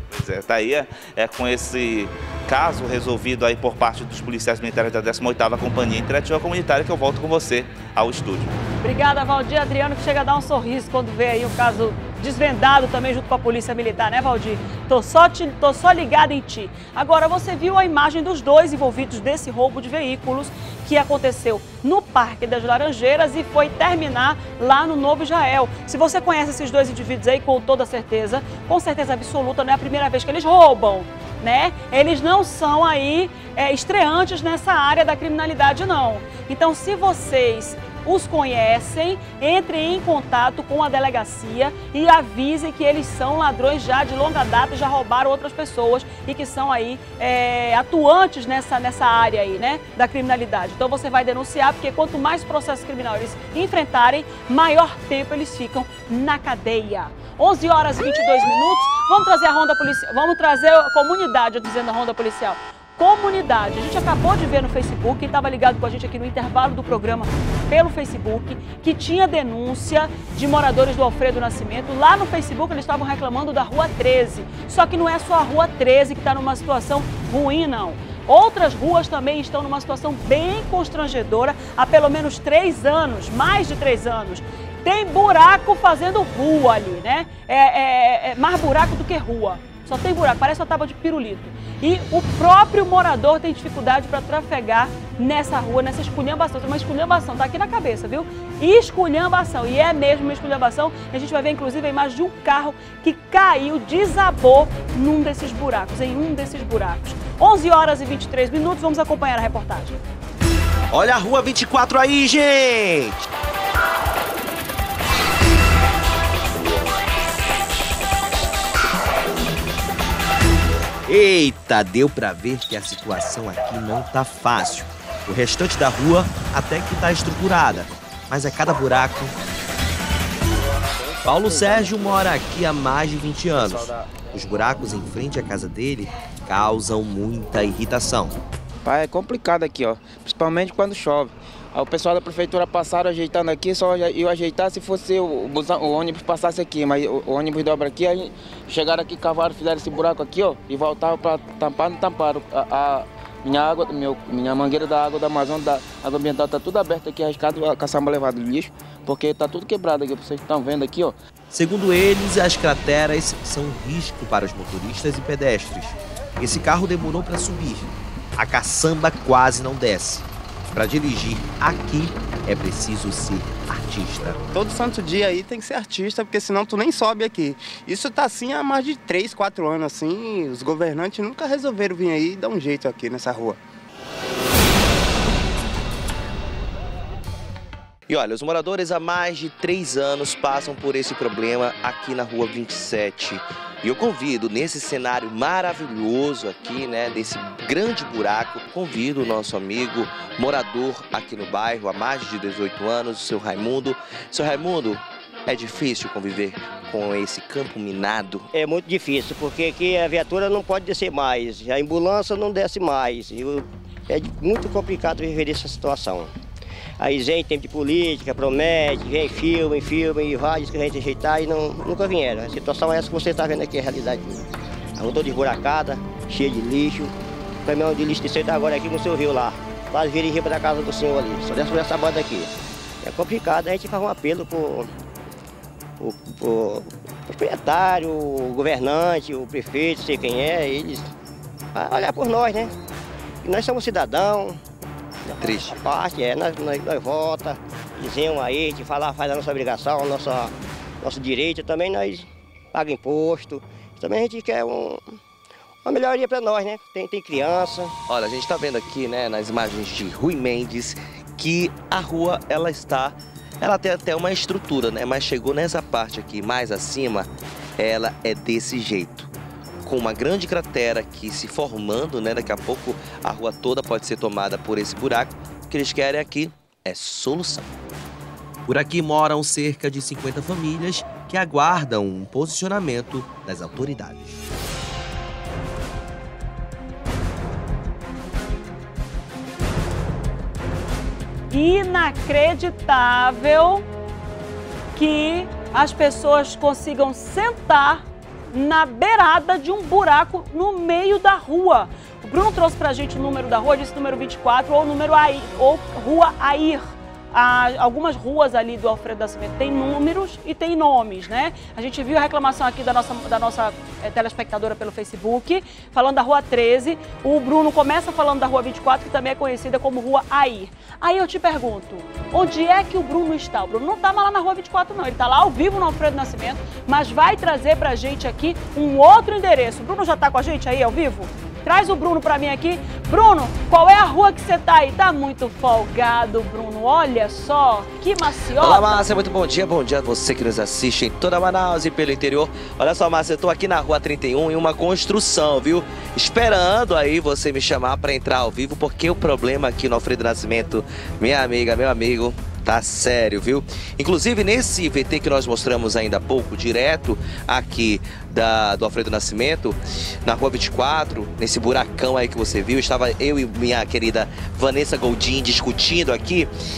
Pois é, tá aí é, é, com esse caso resolvido aí por parte dos policiais militares da 18ª Companhia Interativa Comunitária que eu volto com você ao estúdio. Obrigada, Valdir Adriano, que chega a dar um sorriso quando vê aí o caso desvendado também junto com a Polícia Militar, né, Valdir? Tô só, te, tô só ligada em ti. Agora, você viu a imagem dos dois envolvidos desse roubo de veículos que aconteceu no Parque das Laranjeiras e foi terminar lá no Novo Israel. Se você conhece esses dois indivíduos aí, com toda certeza, com certeza absoluta, não é a primeira vez que eles roubam. Né? Eles não são aí é, estreantes nessa área da criminalidade, não. Então, se vocês os conhecem, entrem em contato com a delegacia e avisem que eles são ladrões já de longa data, já roubaram outras pessoas e que são aí é, atuantes nessa, nessa área aí, né, da criminalidade. Então você vai denunciar, porque quanto mais processo criminal eles enfrentarem, maior tempo eles ficam na cadeia. 11 horas e 22 minutos, vamos trazer a ronda policial, vamos trazer a comunidade, dizendo a ronda policial comunidade. A gente acabou de ver no Facebook, quem estava ligado com a gente aqui no intervalo do programa pelo Facebook, que tinha denúncia de moradores do Alfredo Nascimento. Lá no Facebook eles estavam reclamando da Rua 13. Só que não é só a Rua 13 que está numa situação ruim, não. Outras ruas também estão numa situação bem constrangedora há pelo menos três anos, mais de três anos. Tem buraco fazendo rua ali, né? É, é, é mais buraco do que rua. Só tem buraco, parece uma tábua de pirulito. E o próprio morador tem dificuldade para trafegar nessa rua, nessa esculhambação. Uma esculhambação, tá aqui na cabeça, viu? Esculhambação, e é mesmo uma esculhambação. A gente vai ver, inclusive, a imagem de um carro que caiu, desabou num desses buracos, em um desses buracos. 11 horas e 23 minutos, vamos acompanhar a reportagem. Olha a rua 24 aí, gente! Eita, deu pra ver que a situação aqui não tá fácil. O restante da rua até que tá estruturada, mas é cada buraco. Paulo Sérgio mora aqui há mais de 20 anos. Os buracos em frente à casa dele causam muita irritação. Pai, é complicado aqui, ó, principalmente quando chove. O pessoal da prefeitura passaram ajeitando aqui, só eu ajeitar se fosse o, o ônibus passasse aqui, mas o, o, ônibus dobra aqui, aí chegaram aqui, cavaram, fizeram esse buraco aqui, ó, e voltavam para tampar, não tamparam. A, a, minha água, meu, minha mangueira da água da Amazônia, da água ambiental, tá tudo aberta aqui, arriscado, a caçamba levado lixo. porque tá tudo quebrado aqui, vocês estão vendo aqui, ó. Segundo eles, as crateras são um risco para os motoristas e pedestres. Esse carro demorou para subir. A caçamba quase não desce. Para dirigir aqui é preciso ser artista. Todo santo dia aí tem que ser artista, porque senão tu nem sobe aqui. Isso tá assim há mais de 3, 4 anos, assim, os governantes nunca resolveram vir aí e dar um jeito aqui nessa rua. E olha, os moradores há mais de três anos passam por esse problema aqui na rua 27. E eu convido, nesse cenário maravilhoso aqui, né, desse grande buraco, convido o nosso amigo morador aqui no bairro há mais de 18 anos, o seu Raimundo. Seu Raimundo, é difícil conviver com esse campo minado? É muito difícil, porque aqui a viatura não pode descer mais, a ambulância não desce mais. É muito complicado viver essa situação. Aí vem tempo de política, promete, vem filme, filme e vários que a gente rejeitar e não, nunca vieram. A situação é essa que você está vendo aqui, a realidade. A rua toda esburacada, cheia de lixo. O caminhão de lixo de agora aqui no seu rio lá. Quase vira em riba da casa do senhor ali. Só por essa banda aqui. É complicado, a gente faz um apelo pro, pro proprietário, o governante, o prefeito, sei quem é, eles olhar por nós, né? Nós somos cidadãos, Triste. Parte, é, nós, nós, nós vota, dizemos aí, de falar, faz a nossa obrigação, nossa, nosso direito, também nós paga imposto. Também a gente quer um, uma melhoria para nós, né? Tem, tem criança. Olha, a gente está vendo aqui, né, nas imagens de Rui Mendes, que a rua, ela está... Ela tem até uma estrutura, né? Mas chegou nessa parte aqui, mais acima, ela é desse jeito com uma grande cratera aqui se formando, né? Daqui a pouco a rua toda pode ser tomada por esse buraco. O que eles querem aqui é solução. Por aqui moram cerca de 50 famílias que aguardam um posicionamento das autoridades. Inacreditável que as pessoas consigam sentar na beirada de um buraco no meio da rua. O Bruno trouxe pra gente o número da rua, disse número 24 ou número Air, ou Rua Air algumas ruas ali do Alfredo da Cimento tem números e tem nomes, né? A gente viu a reclamação aqui da nossa, da nossa é, telespectadora pelo Facebook, falando da Rua 13. O Bruno começa falando da Rua 24, que também é conhecida como Rua Air. Aí eu te pergunto, onde é que o Bruno está? O Bruno não está lá na Rua 24, não. Ele está lá ao vivo no Alfredo Nascimento, mas vai trazer pra gente aqui um outro endereço. O Bruno já está com a gente aí ao vivo? Traz o Bruno para mim aqui. Bruno, qual é a rua que você tá aí? Tá muito folgado, Bruno. Olha só, que maciota. Olá, Márcia, muito bom dia. Bom dia a você que nos assiste em toda Manaus e pelo interior. Olha só, Márcia, eu tô aqui na rua 31 em uma construção, viu? Esperando aí você me chamar para entrar ao vivo, porque o problema aqui no Alfredo Nascimento, minha amiga, meu amigo, tá sério, viu? Inclusive nesse VT que nós mostramos ainda há pouco, direto aqui da, do Alfredo Nascimento, na rua 24, nesse buracão aí que você viu, estava eu e minha querida Vanessa Goldin discutindo aqui.